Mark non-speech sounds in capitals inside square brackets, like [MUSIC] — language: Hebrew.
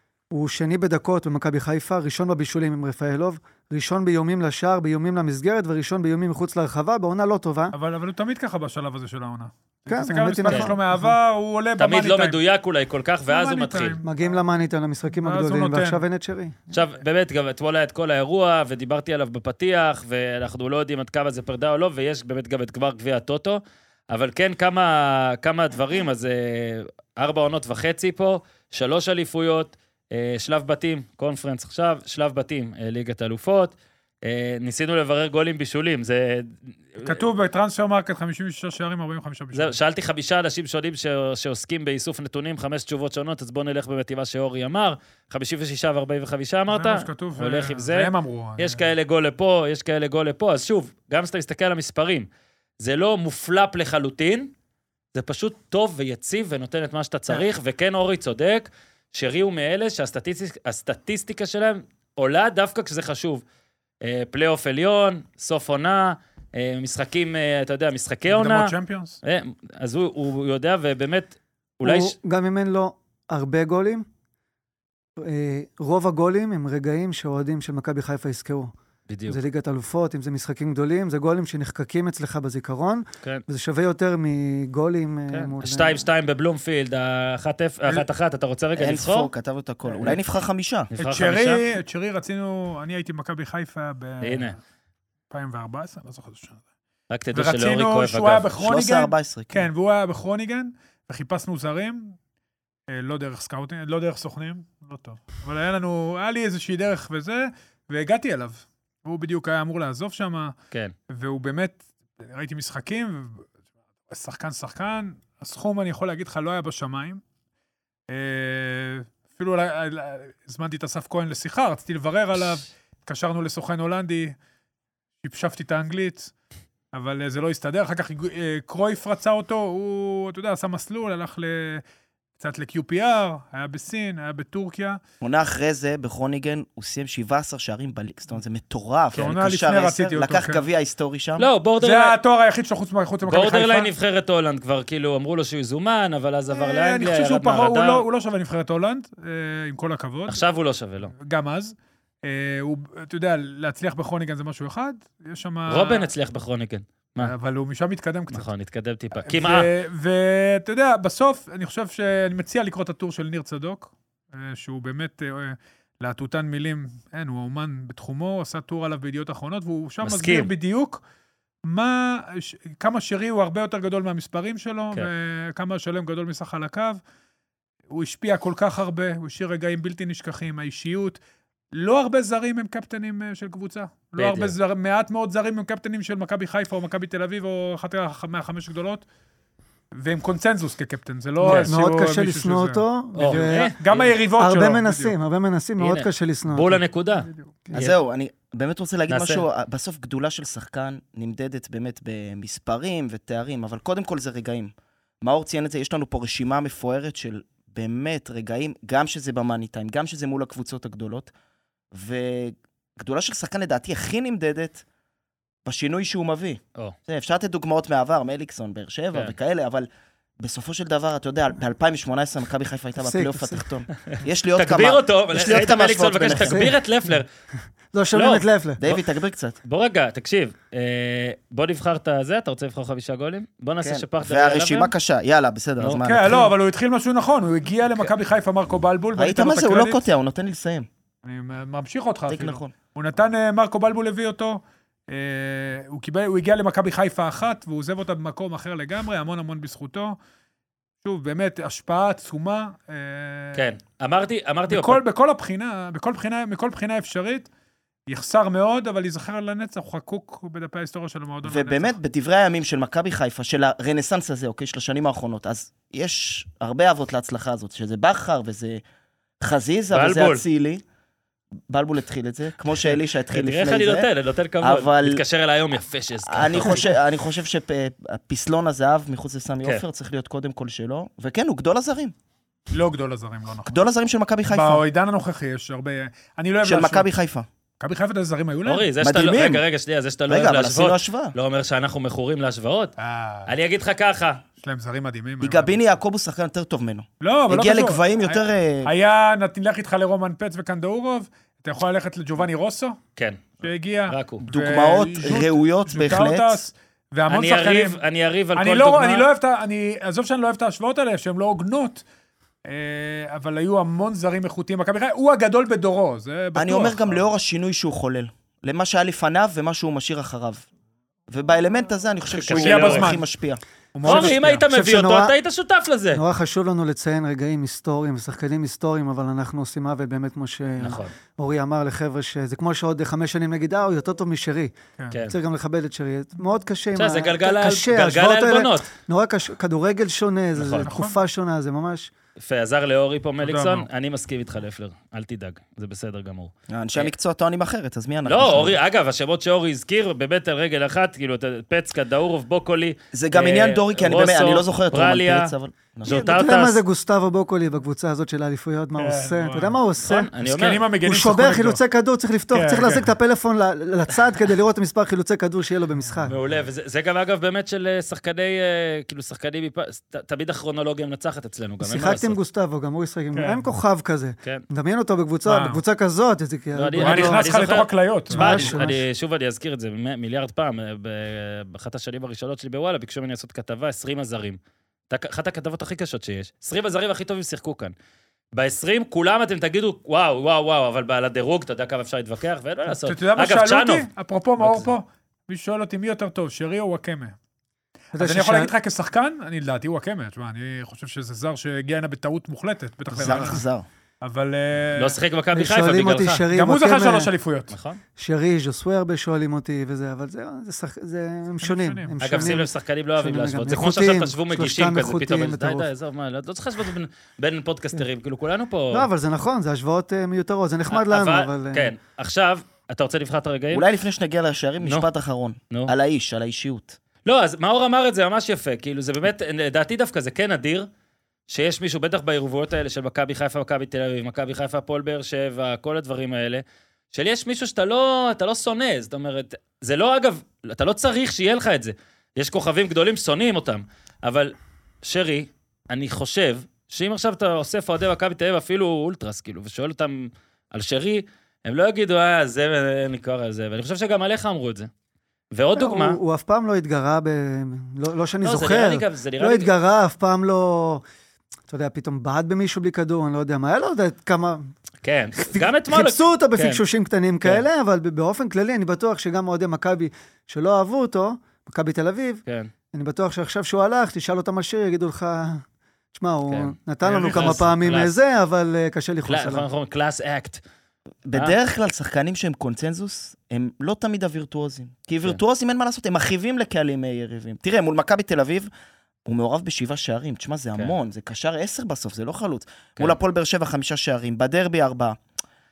הוא שני בדקות במכבי חיפה, ראשון בבישולים עם רפאלוב, ראשון באיומים לשער, באיומים למסגרת, וראשון באיומים מחוץ לרחבה, בעונה לא טובה. אבל אבל הוא תמיד ככה בשלב הזה של העונה. כן, תסתכל על האמת היא המספרים נכון, שלו נכון. מהעבר, הוא עולה במאני תמיד לא טיים. מדויק אולי כל כך, ואז הוא במאני מתחיל. טיים. מגיעים למאניטון, למשחקים ואז הוא הגדולים, נותן. ועכשיו אין את שרי. עכשיו, באמת, גם אתמול היה את כל האירוע, ודיברתי עליו בפתיח, ואנחנו לא יודעים עד כמה זה פרדה או לא, ויש באמת גם את גמר גביע הטוטו, אבל כן, כמה, כמה דברים, אז אה, ארבע עונות וחצי פה, שלוש אליפויות, אה, שלב בתים, קונפרנס עכשיו, שלב בתים, אה, ליגת אלופות. אה, ניסינו לברר גולים בישולים, זה... כתוב בטרנספר מרקט 56 שערים, 45 זהו, בשביל. שאלתי חמישה אנשים שונים ש... שעוסקים באיסוף נתונים, חמש תשובות שונות, אז בואו נלך באמת עם מה שאורי אמר. 56 ו-45 אמרת? זה מה שכתוב, הולך אה, עם זה. הם אמרו. יש אה, כאלה גול לפה, יש כאלה גול לפה. אז שוב, גם כשאתה מסתכל על המספרים, זה לא מופלפ לחלוטין, זה פשוט טוב ויציב ונותן את מה שאתה צריך, וכן, אורי צודק, שרי הוא מאלה שהסטטיסטיקה שלהם עולה דווקא כשזה חשוב. אה, פלייאוף עליון, סוף עונה, אה, משחקים, אה, אתה יודע, משחקי עונה. מקדמות צ'מפיונס? אה, אז הוא- הוא יודע, ובאמת, אולי... הוא, ש- גם אם אין לו הרבה גולים, אה, רוב הגולים הם רגעים שאוהדים של מכבי חיפה יזכרו. אם בדיוק. זה ליגת אלופות, אם זה משחקים גדולים, זה גולים שנחקקים אצלך בזיכרון, כן. וזה שווה יותר מגולים אה, מול... 2-2 בבלומפילד, ה-1-1, אתה רוצה רגע אין לבחור? ספור, כתבנו את הכל. אה, אולי נבחר חמישה. נבחר את חמישה? שרי, את שרי רצינו, אני הייתי במכבי חיפה ב... הנה. 2014, לא זוכר איזה שנה. רק תדע שלאורי ורצינו כואב, שהוא היה אגב. בכרוניגן, 13-14, כן, והוא היה בכרוניגן, וחיפשנו זרים, אה, לא דרך סקאוטינג, לא דרך סוכנים, לא טוב. אבל היה לנו, היה לי איזושהי דרך וזה, והגעתי אליו. הוא בדיוק היה אמור לעזוב שם, כן. והוא באמת, ראיתי משחקים, ו- שחקן שחקן, הסכום, אני יכול להגיד לך, לא היה בשמיים. אה, אפילו אולי- אה, הזמנתי את אסף כהן לשיחה, רציתי לברר עליו, התקשרנו לסוכן הולנדי, שפשפתי את האנגלית, אבל אה, זה לא הסתדר. אחר כך אה, קרויף רצה אותו, הוא, אתה יודע, עשה מסלול, הלך ל... קצת ל-QPR, היה בסין, היה בטורקיה. עונה אחרי זה, בכרוניגן, הוא סיים 17 שערים בליג. זאת אומרת, זה מטורף. כן, אני עונה קשר לפני עשר, רציתי אותו, לקח כן. גביע היסטורי שם. לא, בורדרליין- זה התואר היחיד שלו חוץ מחוץ למכבי בורדרליין חיפה. נבחרת הולנד כבר, כאילו, אמרו לו שהוא יזומן, אבל אז עבר אה, אני לאנגליה, חושב שהוא ירד פחות, הוא מהרדאר. לא- הוא לא שווה נבחרת הולנד, אה, עם כל הכבוד. עכשיו הוא לא שווה, לא. גם אז. אה, הוא, אתה יודע, להצליח בכרוניגן זה משהו אחד, יש שם... רובן הצליח בכרוניקן. מה? אבל הוא משם מתקדם קצת. נכון, נתקדם טיפה. אה, כמעט. ו- ואתה יודע, בסוף, אני חושב שאני מציע לקרוא את הטור של ניר צדוק, אה, שהוא באמת אה, אה, להטוטן מילים, אין, הוא האומן בתחומו, הוא עשה טור עליו בידיעות אחרונות, והוא שם מסכים. מסביר בדיוק מה, ש- כמה שרי הוא הרבה יותר גדול מהמספרים שלו, כן. וכמה השלם גדול מסך על הקו. הוא השפיע כל כך הרבה, הוא השאיר רגעים בלתי נשכחים, האישיות. לא הרבה זרים הם קפטנים אה, של קבוצה. לא בדיוק. הרבה זרים, מעט מאוד זרים הם קפטנים של מכבי חיפה או מכבי תל אביב או אחת הח- מהחמש הגדולות. ועם קונצנזוס כקפטן, זה כן. לא... איזשהו מאוד קשה מישהו לשנוא שזה- אותו, או, אה, גם היריבות שלו. והרבה בדיוק. מנסים, הרבה מנסים, מאוד הנה, קשה לשנוא בול אותו. לנקודה. בדיוק. אז יהיה. זהו, אני באמת רוצה להגיד נעשה. משהו, בסוף גדולה של שחקן נמדדת באמת במספרים ותארים, אבל קודם כל זה רגעים. מאור ציין את זה, יש לנו פה רשימה מפוארת של באמת רגעים, גם שזה במאני טיים, גם שזה מול הקבוצות הגדולות, וגדולה של שחקן לדעתי הכי נמדדת בשינוי שהוא מביא. או. זה, אפשר לתת דוגמאות מהעבר, מליקסון, באר שבע כן. וכאלה, אבל בסופו של דבר, אתה יודע, ב-2018 מכבי חיפה הייתה תפסיק, בפלייאוף תפסיק. התחתון. יש לי עוד כמה... תגביר אותו, יש לי עוד ראית כמה מליקסון השוואות מבקש, ביניכם. תגביר את לפלר. לא שומעים לא. את לפלר. דיוויד, תגביר קצת. בוא רגע, תקשיב, אה, בוא נבחר את הזה, אתה רוצה לבחור חמישה גולים? בוא נעשה כן. שפרטנר יעלה והרשימה בהם. קשה, יאללה, בסדר, לא. אז מה... כן, נתחיל? לא, אבל הוא התחיל משהו נכון, הוא הגיע למכבי חיפה, מרקו בלבול, ואני ראית אתן לו מה את זה? הוא לא הקרדיט. קוטע, הוא נותן לי לסיים. אני ממשיך אותך אה, תיק כאילו, אפילו. נכון. הוא נתן, אה, מרקו בלבול הביא אותו, אה, הוא קיבל- הוא הגיע למכבי חיפה אחת, והוא עוזב אותה במקום אחר לגמרי, המון המון בזכותו. שוב, באמת, השפעה עצומה. אה, כן, אמרתי, אמרתי, לו, בכל, בכל הבחינה, בכל בחינה, מכל בחינה אפשרית, יחסר מאוד, אבל ייזכר לנצח, הוא חקוק בדפי ההיסטוריה של המועדון. ובאמת, לנצח. בדברי הימים של מכבי חיפה, של הרנסאנס הזה, אוקיי, של השנים האחרונות, אז יש הרבה אבות להצלחה הזאת, שזה בכר וזה חזיזה וזה בלבול. אצילי. בלבול התחיל את זה, כמו שאלישע התחיל תראה לפני איך זה. אני נותן, אני נותן כבוד. אבל- מתקשר אליי היום, יפה שהזכרת. אני אותי. חושב, אני חושב שפסלון הזהב מחוץ לסמי כן. עופר צריך להיות קודם כל שלו, וכן, הוא גדול הזרים. לא גדול הזרים, לא נכון. גדול הזרים של מכבי חיפה. בעידן הנוכחי יש הרבה... אני לא אוהב של להשוות. מכבי חיפה. מכבי חיפה את הזרים היו להם? אורי, זה שאתה לא... כן. מדהימים. רגע, רגע, שנייה, זה שאתה לא רגע, אוהב אבל עשינו להשוות, השוואה. לא אומר שאנחנו מכורים להשוואות. אה, אני אגיד לך ככה, יש להם זרים מדהימים. היו ביגביני להם. יעקב הוא שחקן יותר טוב ממנו. לא, אבל לא הגיע קשור. לגבהים היה- יותר... אה, היה, נלך איתך לרומן פץ וקנדאורוב, אתה יכול ללכת לג'ובאני רוסו, כן, שהגיע. רק הוא. דוגמאות וז'וט- ראויות ז'וט בהחלט. האוטס, והמון אני שחקנים. אריב, אני אריב על כל אני לא, אני לא דוגמה. אוהב את ה... אני, עזוב שאני לא אוהב את ההשוואות האלה, שהן לא הוגנות, אה, אבל היו המון זרים איכותיים במכבי חיפה. הוא הגדול בדורו, זה בטוח. אני אומר גם לאור השינוי שהוא חולל. למה שהיה לפניו ומה שהוא משאיר אחריו. ובאלמנט הזה אני חושב שהוא קשה לאורך. הכי משפיע. הוא מאוד אורי, אם משפיע. היית חושב מביא אותו, שנורא- אתה היית שותף לזה. נורא חשוב לנו לציין רגעים היסטוריים ושחקנים היסטוריים, אבל אנחנו עושים עוול באמת, כמו נכון, שאורי אמר לחבר'ה, שזה כמו שעוד חמש שנים נגיד, אה, הוא יותר טוב משרי. כן. צריך גם לכבד את שרי. מאוד קשה עם בסדר, זה ה- גלגל ק- העל- קשה, גלגל ההשוואות האלה- העלבונות. נורא קשה, כדורגל שונה, זה- נכון, זה נכון. תקופה שונה, זה ממש... יפה, עזר לאורי פה מליקסון, מאור. אני מסכים איתך לפלר, אל תדאג, זה בסדר גמור. אנשי המקצוע טוענים אחרת, אז מי אנחנו? אה, אוקיי. לא, שם? אורי, אגב, השמות שאורי הזכיר, באמת על רגל אחת, כאילו, אתה- פצקה, דאורוב, בוקולי, זה גם אה, עניין דורי, כי אני באמת, רוסו, אני לא זוכר את רומן ברליה, פרץ, אבל... ז'וט אתה יודע מה ארטס. זה גוסטבו בוקולי בקבוצה הזאת של האליפויות, מה הוא כן, עושה? אתה יודע וואי. מה הוא עושה? נכון, אני אומר, מסכנים המגנים הוא שיחקו שובר נגדו. חילוצי כדור, צריך לפתוח, כן, צריך כן. להחזיק את הפלאפון ל- לצד כדי לראות את מספר חילוצי כדור שיהיה לו במשחק. מעולה, וזה זה גם אגב באמת של אה, שחקני, אה, כאילו שחקנים, מפה- ת- תמיד הכרונולוגיה מנצחת אצלנו, גם אין מה שיחקתי עם לעשות. גוסטבו, גם הוא ישחק עם... כן. אין כוכב כזה. כן. מדמיין אותו בקבוצה, מה? בקבוצה כזאת, איזה כאילו... לא, אני- הוא אני- נכנס לך זוכר- לתוך הכליות. תשמע, ממש, אני- ממש. אני- שוב אני אזכיר את זה מ- מיליארד פעם, אה, ב- באחת השנים הראשונות שלי בוואלה, ביקשו ממני לעשות כתבה, 20 הזרים. אתה- אחת הכתבות הכי קשות שיש. 20 הזרים הכי טובים שיחקו כאן. ב-20 כולם אתם תגידו, וואו, וואו, וואו, אבל על הדירוג, אתה יודע כמה אפשר להתווכח, ואין מה לעשות. אתה יודע מה אגב, שאלו צ'אנוב, אותי? אפרופו מאור פה, מישהו שואל אותי מי יותר טוב, שרי או וואקמה? אתה יודע אז אני יכול ששאל- להגיד לך כשחקן, אני לדעתי וואקמה, תשמע, אני חושב שזה זר שהגיע הנה בטעות מוחלטת, בטח זר אה, לרעה. אכזר. אבל אה, לא שיחק במכבי חיפה שואלים אותי בגללך. שרי, גם הוא זכה וואקמה- שלוש אליפויות. נכון? שרי, ז'וסווי הרבה שואלים אותי וזה, אבל זה, זה, שח... זה הם שונים. שונים. הם אגב, שים שונים. לב, שחקנים לא אוהבים שונים להשוות. לגמרי. זה כמו שעכשיו איכותיים, תשבו שלושתם מגישים כזה, פתאום, איכותיים די, די, בטירוף. עזוב, מה, לא לא צריך להשוות בין- בין פודקסטרים, כאילו, כולנו פה... לא, אבל זה נכון, זה השוואות אה, מיותרות, זה נחמד לנו, אבל... אה, כן, עכשיו, אתה רוצה לבחור את הרגעים? אולי לפני שנגיע לשערים, כן. נו. משפט אחרון. נו. על האיש, על האישיות. לא, אז מאור אמר את זה ממש יפה, כאילו זה באמת, לדעתי דווקא זה כן אדיר, שיש מישהו, בטח בערבויות האלה של מכבי חיפה, מכבי תל אביב, מכבי חיפה, הפועל באר שבע, כל הדברים האלה, של יש מישהו שאתה לא, אתה לא שונא, זאת אומרת, זה לא, אגב, אתה לא צריך שיהיה לך את זה. יש כוכבים גדולים, שונאים אותם. אבל, שרי, אני חושב, שאם עכשיו אתה אוסף אוהדי מכבי תל אביב, אפילו אולטרס, כאילו, ושואל אותם על שרי, הם לא יגידו, אה, זה, אין לי כוח על זה, ואני חושב שגם עליך אמרו את זה. ועוד הוא- דוגמה... הוא אף פעם לא התגרה, ב... לא, לא שאני זה נראה זוכר. לי גם, זה נראה לא לי... התגרה, אף פעם לא... אתה יודע, פתאום בעט במישהו בלי כדור, אני לא יודע מה, היה לו עוד כמה... [LAUGHS] כן, גם אתמול... חיפשו אותו כן. בפקשושים קטנים כן. כאלה, אבל ב- באופן כללי, אני בטוח שגם אוהדי מכבי שלא אהבו אותו, מכבי תל אביב, כן, אני בטוח שעכשיו שהוא הלך, תשאל אותם על שיר, יגידו לך, תשמע, הוא כן. נתן לנו קלאס, כמה פעמים קלאס. זה, אבל אה, קשה לכעוס קלאס, נכון. אנחנו עליו. אומרים קלאס אקט. בדרך כלל שחקנים שהם קונצנזוס, הם לא תמיד הווירטואוזים. כן. כי וירטואוזים אין מה לעשות, הם מכאיבים לקהלים אה, יריבים. תראה, מול מכבי תל אביב, הוא מעורב בשבעה שערים. תשמע, זה כן. המון, זה קשר עשר בסוף, זה לא חלוץ. כן. מול הפועל באר שבע חמישה שערים, בדרבי ארבעה.